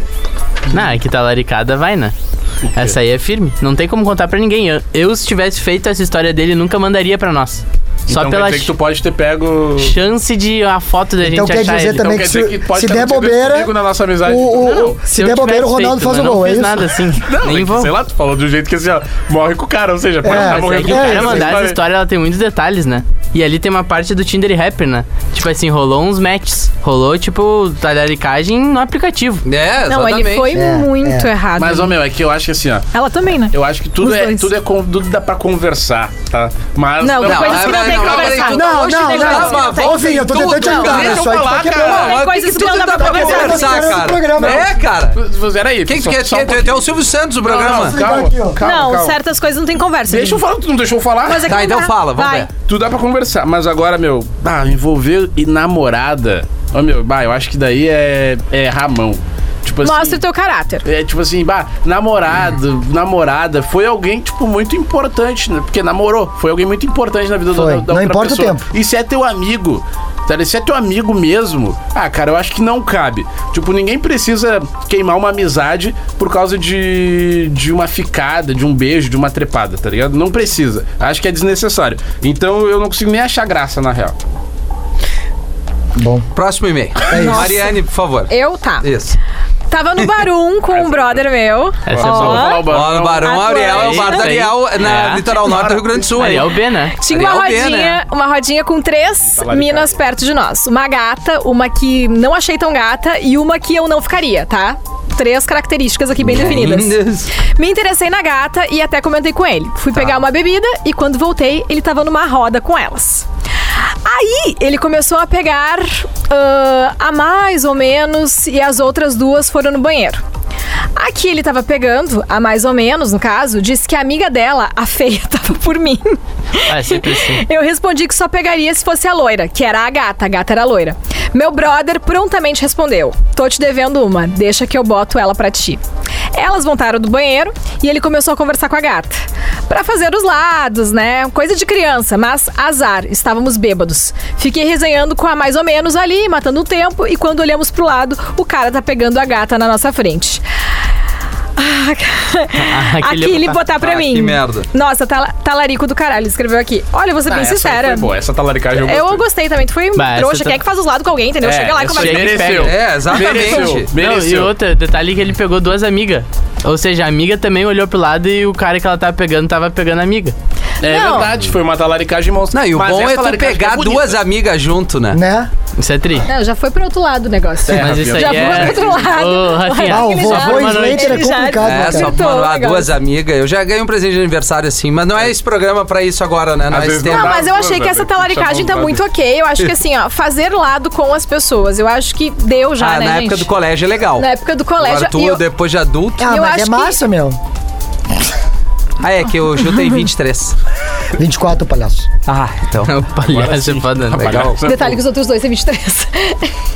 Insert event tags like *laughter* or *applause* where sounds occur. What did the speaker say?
Não, é que tá laricada, vai, né? Essa aí é firme. Não tem como contar pra ninguém. Eu, eu, se tivesse feito essa história dele, nunca mandaria pra nós. Só então pela quer dizer que tu pode ter pego... Chance de a foto da Então gente quer achar dizer ele. também Então que quer dizer se, que pode se ter der acontecido bobeira, comigo na nossa amizade. o- o- Ah. Não, se eu der bobeira, o tivesse Ronaldo feito, faz o mas gol, Não é fiz isso? nada assim. Não, é Nem que, vou. sei lá, tu falou do jeito que assim, ó, morre com o cara, ou seja, pode É, estar Mas é morrendo que com o o É, cara isso, mandar essa mas- história, ela tem muitos detalhes, né? E ali tem uma parte do Tinder e Rapper, né? Tipo assim, rolou uns matches. Rolou, tipo, talaricagem no aplicativo. É, Não, exatamente. ele foi É, muito é. errado. Mas, ô meu, é que eu acho que assim, ó. Ela também, né? Eu acho que tudo Os é, dois. tudo é con- tudo dá pra conversar, tá? Mas Não, Não, tem coisas mas- que não tem mas- que mas- conversar. tu- Não, oxe, não, tu não. tava Ô, volta Vinho, eu tô em tentando te tudo. ajudar, Deixa né? eu Só aí tu tá falar, quebrando. cara. Tem Ah, Mas por coisas que que que não tudo dá pra conversar no conversar, programa. cara. É, cara. Peraí, Quem que só- quer? só um quer- pouquinho. Até o Silvio Santos, o Não, programa. não, calma, Aqui, ó. calma, não, calma. certas coisas não tem conversa. Deixa eu falar, tu não deixou eu falar? Mas é que Tá, não então dá. fala, vamos Vai. ver. Tu dá pra conversar, mas agora, meu, ah, envolver e namorada. Ô meu, bah, eu acho que daí é, é Ramão. Tipo assim. Mostra o teu caráter. É tipo assim, bah, namorado, namorada, foi alguém, tipo, muito importante, né? Porque namorou, foi alguém muito importante na vida do Foi. da, da Não outra importa o pessoa. tempo. E se é teu amigo, tá? ligado? se é teu amigo mesmo, ah, cara, eu acho que não cabe. Tipo, ninguém precisa queimar uma amizade por causa de, de uma ficada, de um beijo, de uma trepada, tá ligado? Não precisa. Acho que é desnecessário. Então eu não consigo nem achar graça, na real. Bom. Próximo e-mail. Mariane, por favor. Eu, tá. Isso. Tava no Barum com um brother meu. Essa é Ó, Ó, Vou falar o boa. Barão. o Barão Agora. Ariel é o bar Isso da aí. Ariel na É. litoral norte do Rio Grande do Sul, Aí hein? é o B, né? Tinha uma Ariel B, rodinha, né? uma rodinha com três Tá lá de minas perto de nós. Uma gata, uma que não achei tão gata e uma que eu não ficaria, tá? Três características aqui Uhum. bem definidas. Me interessei na gata e até comentei com ele. Fui pegar uma bebida e quando voltei, ele tava numa roda com elas. Aí ele começou a pegar ah, a mais ou menos e as outras duas foram no banheiro. Aqui ele tava pegando, a mais ou menos no caso, disse que a amiga dela, a feia, *laughs* tava por mim. Ah, é sempre *laughs* assim. Eu respondi que só pegaria se fosse a loira, que era a gata, a gata era loira. Meu brother prontamente respondeu: Tô te devendo uma, deixa que eu boto ela pra ti. Elas voltaram do banheiro e ele começou a conversar com a gata. Pra fazer os lados, né? Coisa de criança, mas azar, estávamos bêbados. Fiquei resenhando com a mais ou menos ali, matando o tempo, e quando olhamos pro lado, o cara tá pegando a gata na nossa frente. Ah, Aquele, botar pra Ah, mim. que merda. Nossa, tala- talarico do caralho, escreveu aqui. Olha, vou ser Ah, bem essa sincera. foi boa, essa talaricagem eu Eu gostei. gostei também. Tu foi um Bah, trouxa. essa tá- Quer que faz os lados com alguém, entendeu? É, Chega lá e essa começa. chega- mereceu. É, exatamente. Mereceu. Não, e mereceu. outra, detalhe que ele pegou duas amigas. Ou seja, a amiga também olhou pro lado e o cara que ela tava pegando tava pegando a amiga. É Não. verdade, foi uma talaricagem monstra. Não, e o Mas bom essa é tu talaricagem pegar é bonita. duas amigas junto, né? Né? Isso é tri. Não, já foi pro outro lado o negócio. Mas isso aí Já é... foi pro outro lado. Ô, Rafinha, Ah, o Ele vovô já- uma noite. Slater é Ele já- complicado, né, É, cara? só Acertou, mano, lá legal. duas amigas. Eu já ganhei um presente de aniversário assim, mas não é esse programa pra isso agora, né? Nós vezes não temos- Não, mas eu Tá achei bom, que essa velho. talaricagem Tá tá bom, muito ok. Eu acho que assim, ó, fazer lado com as pessoas. Eu acho que deu já, Ah, né, na gente? época do colégio é legal. Na época do colégio. Agora tu, e eu- depois de adulto. Ah, Eu mas acho é que- massa, meu. Ah, é que o *laughs* Gil tem 23. 24, palhaço. Ah, então. O palhaço é foda, né? Legal. Detalhe que os outros dois têm 23.